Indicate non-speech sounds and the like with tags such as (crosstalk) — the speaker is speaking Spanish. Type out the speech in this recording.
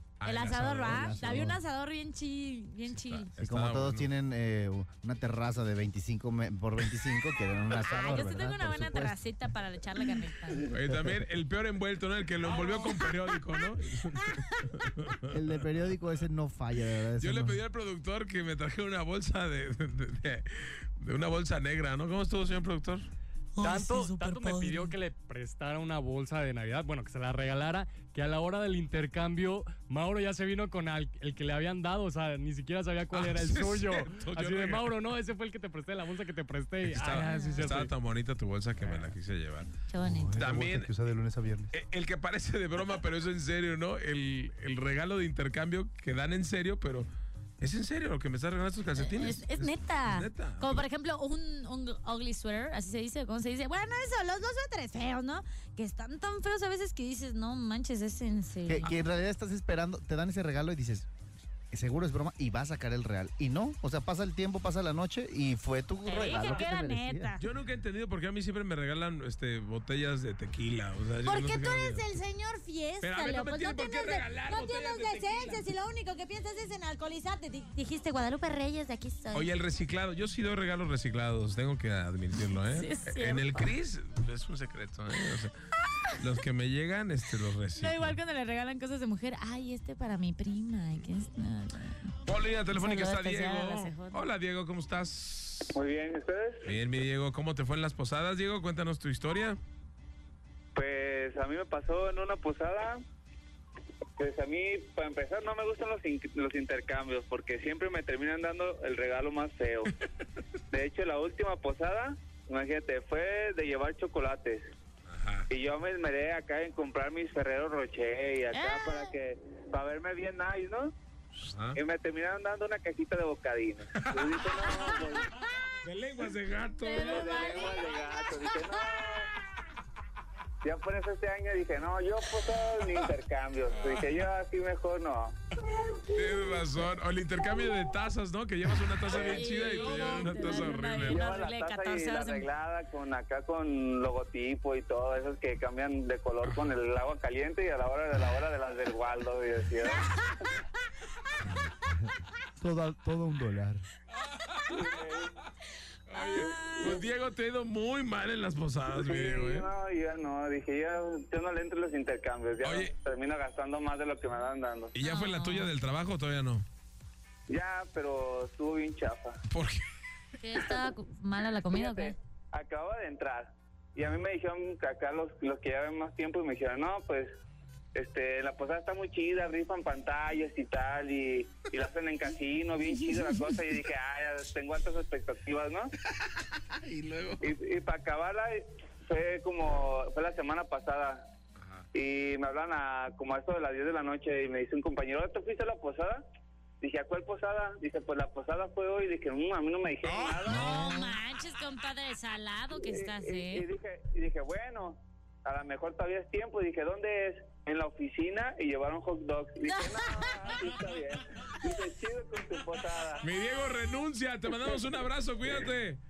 Ah, el, asador, ¿va? el asador. Había un asador bien chill, bien chill. Y como Estaba todos bueno. tienen eh, una terraza de 25 me- por 25, que era un (laughs) Ah, asador, yo sí ¿verdad? tengo una Por buena supuesto. terracita para echarle carnita. Oye, también el peor envuelto, ¿no? El que lo envolvió con periódico, (laughs) ¿no? El de periódico ese no falla, de verdad. ese Yo le no. pedí al productor que me trajera una bolsa de, de- de- de una bolsa negra, ¿no? ¿Cómo estuvo, señor productor? Tanto, tanto me pidió que le prestara una bolsa de Navidad, bueno, que se la regalara, que a la hora del intercambio, Mauro ya se vino con al- el que le habían dado, o sea, ni siquiera sabía cuál Ah, era el sí es suyo. cierto, yo Así de, regalé. Mauro, no, ese fue el que te presté, la bolsa que te presté. Y, Estaba, ah, sí, sí, estaba sí. tan bonita tu bolsa que me la quise llevar. Qué bonito. También- Que usa de lunes a viernes. E- El que parece de broma, pero es en serio, ¿no? El, el regalo de intercambio que dan en serio, pero ¿es en serio lo que me estás regalando estos calcetines? Es, es neta. Es neta. Como por ejemplo un, un ugly sweater, así se dice, ¿cómo se dice? Bueno, eso, los dos suéteres feos, ¿no? Que están tan feos a veces que dices, no manches, es en Que, serio. que en realidad estás esperando, te dan ese regalo y dices, seguro es broma, y va a sacar el real. Y no, o sea, pasa el tiempo, pasa la noche y fue tu Te regalo. dije que te era merecías. neta. Yo nunca he entendido por qué a mí siempre me regalan este, botellas de tequila. O sea, yo no Porque sé tú qué eres manera. el señor Pero a fiesta, ver, no Leo. me Pues tienen no por qué tienes, de- regalar no botellas tienes de tequila. decencia si lo único que piensas es en alcoholizarte. Di- Dijiste Guadalupe Reyes, de aquí soy. Oye, el reciclado. Yo sí doy regalos reciclados, tengo que admitirlo, ¿eh? Sí, es cierto. en el Cris es un secreto, ¿eh? (laughs) O sea, los que me llegan, este, los reciclo. No, igual cuando le regalan cosas de mujer. Ay, este para mi prima. ay, que es- no, no. Por línea telefónica Un está saludo especial a la Diego. CJ. Hola, Diego, ¿cómo estás? Muy bien, ¿ustedes? Bien, mi Diego, ¿cómo te fue en las posadas? Diego, cuéntanos tu historia. Pues a mí me pasó en una posada. Pues a mí, para empezar, no me gustan los, in- los intercambios porque siempre me terminan dando el regalo más (laughs) feo. De hecho, la última posada, imagínate, fue de llevar chocolates. Ajá. Y yo me esmeré acá en comprar mis Ferrero Rocher y acá Ah. para que para verme bien nice, ¿no? ¿Ah? Y me terminaron dando una cajita de (laughs) bocadinos. Yo dije, no, pues, De lenguas de gato. de Pero- lengua de gato. Dije, no. (laughs) Ya por eso este año dije, no, yo posado ni intercambios. Dije, yo así mejor no. Tienes razón. O el intercambio de tazas, ¿no? Que llevas una taza bien Ay, chida y te no, llevan una te taza dan una horrible. bien- Lleva la arreglé taza 14 y la horas en- arreglada con acá con logotipo y todo, esos que cambian de color con el agua caliente y a la hora de la hora de las del Waldo. Y así, ¿no? Todo, todo un dólar. Pues Diego te ha ido muy mal en las posadas, Sí, mi Diego, ¿eh? no, yo no, dije, yo, yo no le entro en los intercambios, ya Oye. termino gastando más de lo que me andan dando. ¿Y ya fue la tuya del trabajo o todavía no? Ya, pero estuvo bien chafa. Porque ¿Qué, ¿Estaba cu- mala la comida o qué? Fíjate, acababa de entrar y a mí me dijeron que acá los, los que llevan más tiempo y me dijeron, no, pues este, la posada está muy chida, rifan pantallas y tal y, y la hacen en casino, bien chida la cosa y dije, ay, tengo altas expectativas, ¿no? (laughs) Y luego. Y, y para acabarla fue como, fue la semana pasada y me hablan a como a esto de las 10 de la noche y me dice un compañero, "¿Ah, ¿tú fuiste a la posada? Dije, ¿a cuál posada? Dice, pues la posada fue hoy. Dije, "Mm, a mí no me Ah. dijeron nada. No manches, compadre, salado que Y- estás, y, y ¿eh? dije, y dije, bueno, a lo mejor todavía es tiempo. Y dije, ¿dónde es? En la oficina y llevaron hot dogs. Y dije, no, sí está (laughs) bien. Dije, chido con tu posada. Mi Diego renuncia. Te mandamos un abrazo, cuídate.